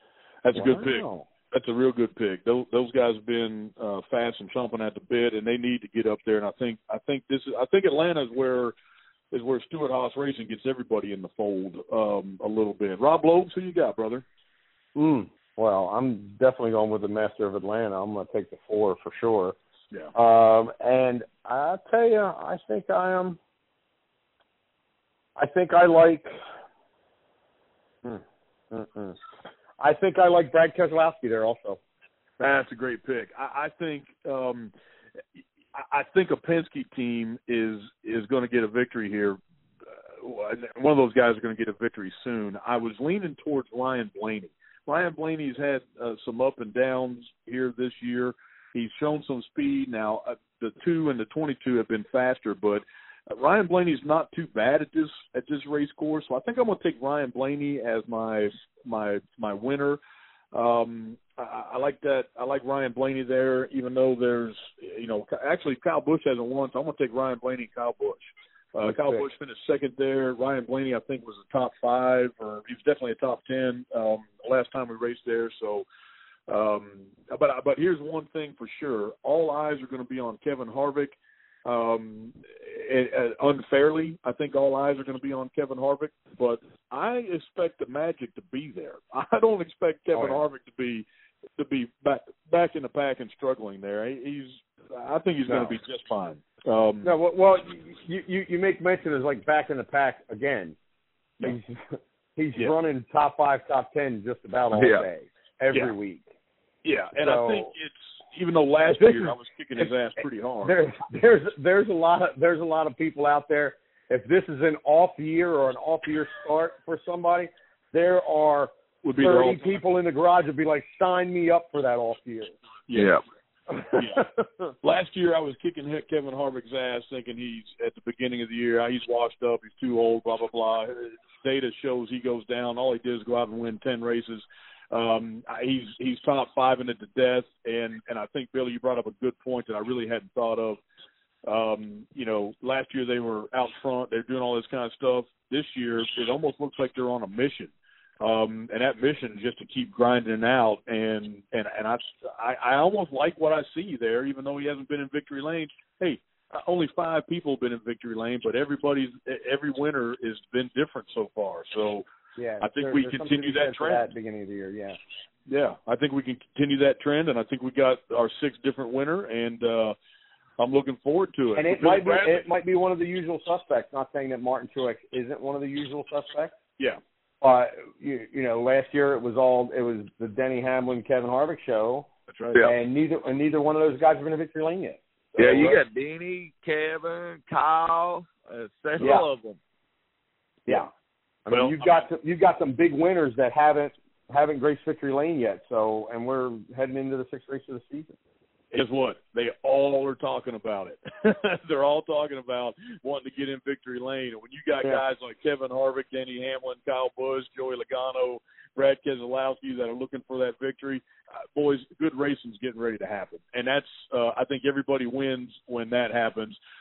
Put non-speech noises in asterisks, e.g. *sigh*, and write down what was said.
That's a good pick. That's a real good pick. Those those guys have been uh, fast and chomping at the bit, and they need to get up there. And I think I think this is I think Atlanta is where is where Stewart Haas Racing gets everybody in the fold um, a little bit. Rob Lopes, who you got, brother? Mm. Well, I'm definitely going with the Master of Atlanta. I'm going to take the four for sure. Yeah. Um, and I tell you, I think I am. I think I like. Hmm, mm-mm. I think I like Brad Keselowski there also. That's a great pick. I, I think um, I think a Penske team is is going to get a victory here. Uh, one of those guys are going to get a victory soon. I was leaning towards Ryan Blaney. Ryan Blaney's had uh, some up and downs here this year. He's shown some speed. Now uh, the two and the 22 have been faster, but uh, Ryan Blaney's not too bad at this at this race course. So I think I'm going to take Ryan Blaney as my my my winner. Um, I, I like that. I like Ryan Blaney there, even though there's, you know, actually Kyle Busch hasn't won, so I'm going to take Ryan Blaney and Kyle Busch. Uh, Kyle Busch finished second there. Ryan Blaney, I think, was a top five, or he was definitely a top ten um, last time we raced there. So, um, but but here's one thing for sure: all eyes are going to be on Kevin Harvick um, unfairly. I think all eyes are going to be on Kevin Harvick, but I expect the magic to be there. *laughs* I don't expect Kevin oh, yeah. Harvick to be to be back back in the pack and struggling there. He's I think he's no. going to be just fine. Um, no, well, you you you make mention as like back in the pack again. Yeah. He's *laughs* he's yeah. running top five, top ten just about all yeah. day, every week. Yeah, and so, I think it's even though last year I was kicking his ass pretty hard. There's there's there's a lot of there's a lot of people out there. If this is an off year or an off year start for somebody, there are would be thirty people in the garage would be like, sign me up for that off year. Yeah. yeah. Last year I was kicking Kevin Harvick's ass, thinking he's at the beginning of the year ah, he's washed up, he's too old, blah blah blah. Data shows he goes down. All he did is go out and win ten races. Um, he's he's top five in it to death, and and I think Billy, you brought up a good point that I really hadn't thought of. Um, you know, last year they were out front, they're doing all this kind of stuff. This year, it almost looks like they're on a mission, um, and that mission is just to keep grinding out. And and and I, I I almost like what I see there, even though he hasn't been in victory lane. Hey, only five people have been in victory lane, but everybody's every winner has been different so far. So yeah, I think there, we continue that trend. At beginning of the year, yeah. Yeah, I think we can continue that trend, and I think we got our sixth different winner, and uh, I'm looking forward to it. And it might be it might be one of the usual suspects. Not saying that Martin Truex isn't one of the usual suspects. Yeah. Uh, you, you know, last year it was all it was the Denny Hamlin Kevin Harvick show. That's right. Yeah. And neither and neither one of those guys have been in victory lane yet. So, yeah, you got Denny, Kevin, Kyle, uh, several yeah. of them. Yeah. I well, you've got some, you've got some big winners that haven't haven't graced victory lane yet. So, and we're heading into the sixth race of the season. Guess what? They all are talking about it. *laughs* They're all talking about wanting to get in victory lane. And when you got Yeah. guys like Kevin Harvick, Denny Hamlin, Kyle Busch, Joey Logano, Brad Keselowski that are looking for that victory, uh, boys, good racing's getting ready to happen. And that's, uh, I think everybody wins when that happens.